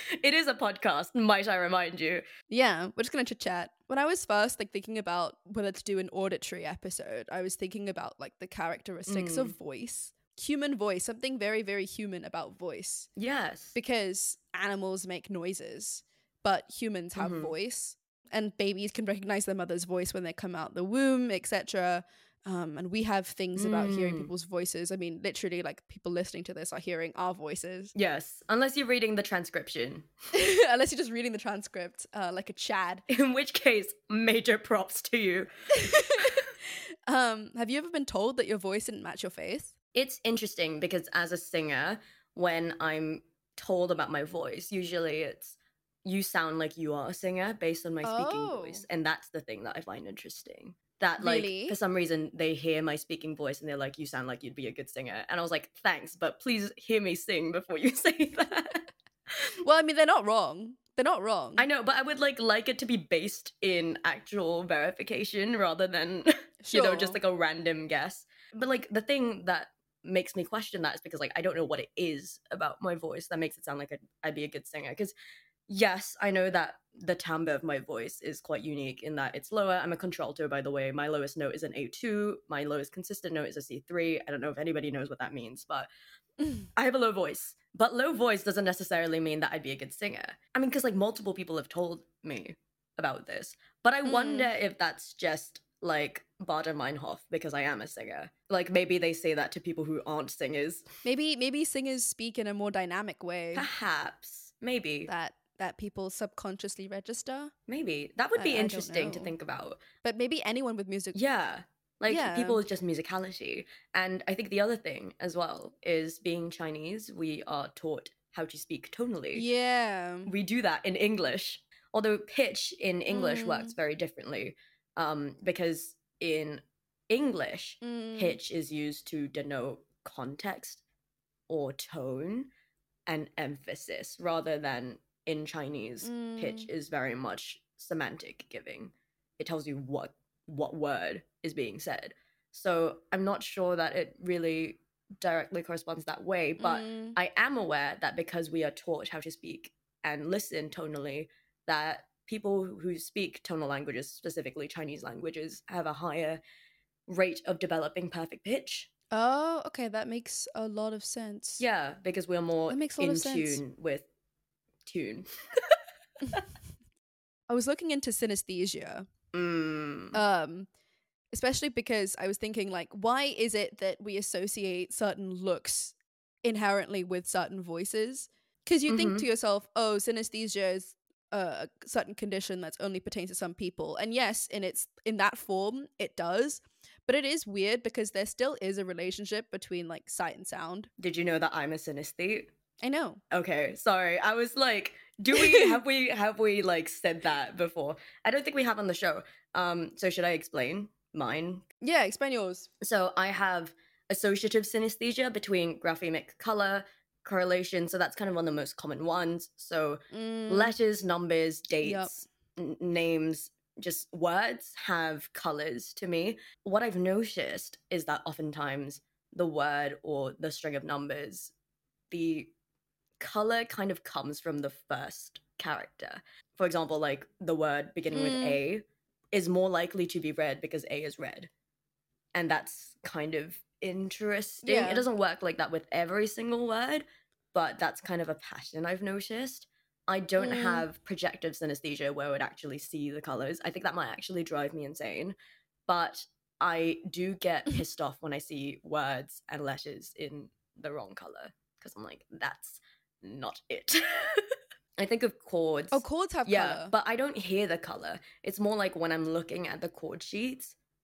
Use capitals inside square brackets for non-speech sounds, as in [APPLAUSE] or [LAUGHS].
it is a podcast, might I remind you. Yeah, we're just gonna chit chat. When I was first like thinking about whether to do an auditory episode, I was thinking about like the characteristics of voice, human voice, something very, very human about voice, Yes. because animals make noises, but humans have Mhm. voice, and babies can recognize their mother's voice when they come out the womb, etc. Um, and we have things about hearing Mm. people's voices. I mean, literally, like people listening to this are hearing our voices, [LAUGHS] yes. Unless you're reading the transcription, [LAUGHS] unless you're just reading the transcript, uh, like a Chad. in which case, major props to you. [LAUGHS] um, have you ever been told that your voice didn't match your face? It's interesting because as a singer, when I'm told about my voice, usually it's you sound like you are a singer based on my speaking voice. Oh. And that's the thing that I find interesting. That like Really? for some reason they hear my speaking voice and they're like, You sound like you'd be a good singer. And I was like, Thanks, but please hear me sing before you [LAUGHS] say that. Well, I mean, they're not wrong. They're not wrong. I know, but I would like like it to be based in actual verification rather than you know, just Sure. like a random guess. But like the thing that makes me question that is because like I don't know what it is about my voice that makes it sound like I'd, I'd be a good singer. Because yes, I know that the timbre of my voice is quite unique in that it's lower. I'm a contralto, by the way. My lowest note is an A2. My lowest consistent note is a C3. I don't know if anybody knows what that means, but I have a low voice. But low voice doesn't necessarily mean that I'd be a good singer. I mean, because like multiple people have told me about this. But I Mm. wonder if that's just like Bader Meinhof because I am a singer. Like maybe they say that to people who aren't singers. [LAUGHS] Maybe maybe singers speak in a more dynamic way Perhaps. Maybe. that that people subconsciously register. maybe. That would I- be I don't interesting to know. think about. But maybe anyone with music Yeah. Like Yeah. people with just musicality. And I think the other thing as well is being Chinese, we are taught how to speak tonally. Yeah. we do that in English. Although pitch in English Mm. works very differently, um, because in English, Mm. pitch is used to denote context or tone and emphasis rather than in Chinese, pitch Mm. is very much semantic giving. It tells you what what word is being said. So I'm not sure that it really directly corresponds that way, but Mm. I am aware that because we are taught how to speak and listen tonally, that people who speak tonal languages, specifically Chinese languages, have a higher rate of developing perfect pitch. Oh, okay, that makes a lot of sense. Yeah, because we're more That makes a lot in of sense. tune with tune. I was looking into synesthesia. Mm. Um especially because I was thinking like why is it that we associate certain looks inherently with certain voices? Cuz you think Mhm. to yourself, "Oh, synesthesia is a certain condition that's only pertains to some people." And yes, in its in that form, it does. But it is weird because there still is a relationship between like sight and sound. Did you know that I'm a synesthete? I know. Okay, sorry. I was like, do we [LAUGHS] have we have we like said that before? I don't think we have on the show. Um, so should I explain mine? Yeah, explain yours. So I have associative synesthesia between graphemic color, correlation. So that's kind of one of the most common ones. So Mm, letters, numbers, dates, n- names, just words have colors to me. What I've noticed is that oftentimes the word or the string of numbers, the color kind of comes from the first character. For example, like the word beginning with Mm. A is more likely to be red because A is red. And that's kind of interesting. Yeah. It doesn't work like that with every single word, but that's kind of a pattern I've noticed. I don't Mm. have projective synesthesia where I would actually see the colors. I think that might actually drive me insane. But I do get pissed off when I see words and letters in the wrong color because I'm like, that's not it. [LAUGHS] I think of chords. Oh, chords have yeah, color. but I don't hear the color. It's more like when I'm looking at the chord sheets,